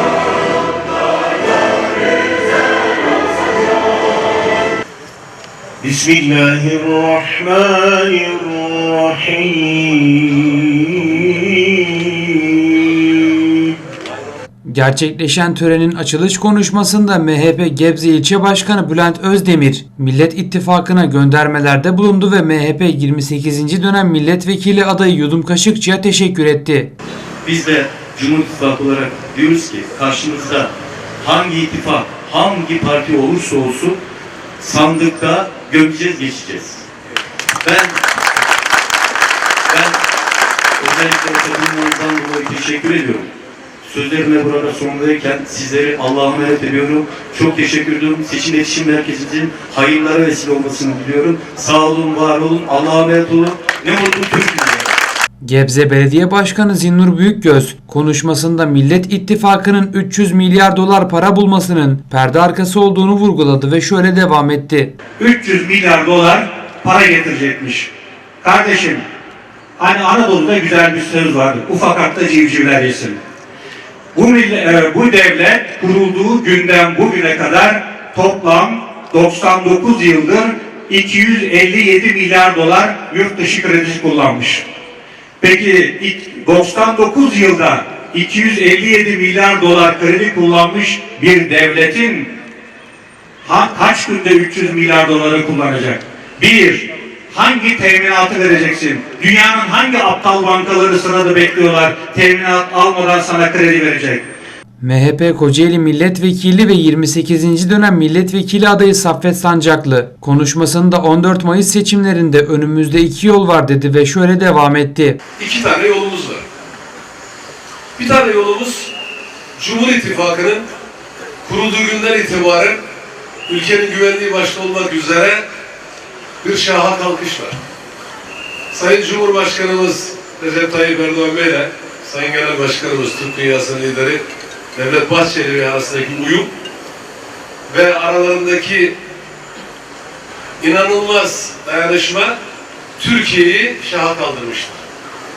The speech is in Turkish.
بسم الله الرحمن الرحيم Gerçekleşen törenin açılış konuşmasında MHP Gebze İlçe Başkanı Bülent Özdemir, Millet İttifakı'na göndermelerde bulundu ve MHP 28. dönem milletvekili adayı Yudum Kaşıkçı'ya teşekkür etti. Biz de Cumhur İttifakı olarak diyoruz ki karşımızda hangi ittifak, hangi parti olursa olsun sandıkta göreceğiz, geçeceğiz. Ben ben özellikle katılımlarınızdan dolayı teşekkür ediyorum. Sözlerime burada sonundayken sizleri Allah'a emanet ediyorum. Çok teşekkür ediyorum. Seçim İletişim Merkezimizin hayırlara vesile olmasını diliyorum. Sağ olun, var olun, Allah'a emanet olun. Ne mutlu Türk'üz. Gebze Belediye Başkanı Zinnur Büyükgöz konuşmasında Millet İttifakı'nın 300 milyar dolar para bulmasının perde arkası olduğunu vurguladı ve şöyle devam etti. 300 milyar dolar para getirecekmiş. Kardeşim, hani Anadolu'da güzel bir söz vardır. Ufak akta civcivler yesin. Bu, e, bu devlet kurulduğu günden bugüne kadar toplam 99 yıldır 257 milyar dolar yurt dışı kredisi kullanmış. Peki ilk 99 yılda 257 milyar dolar kredi kullanmış bir devletin ha, kaç günde 300 milyar doları kullanacak? Bir, hangi teminatı vereceksin? Dünyanın hangi aptal bankaları sırada bekliyorlar teminat almadan sana kredi verecek? MHP Kocaeli Milletvekili ve 28. dönem milletvekili adayı Saffet Sancaklı konuşmasında 14 Mayıs seçimlerinde önümüzde iki yol var dedi ve şöyle devam etti. iki tane yolumuz var. Bir tane yolumuz Cumhur İttifakı'nın kurulduğu günden itibaren ülkenin güvenliği başta olmak üzere bir şaha kalkış var. Sayın Cumhurbaşkanımız Recep Tayyip Erdoğan Bey ile Sayın Genel Başkanımız Türk Dünyası'nın lideri Devlet Bahçeli arasındaki uyum ve aralarındaki inanılmaz dayanışma Türkiye'yi şaha kaldırmıştır.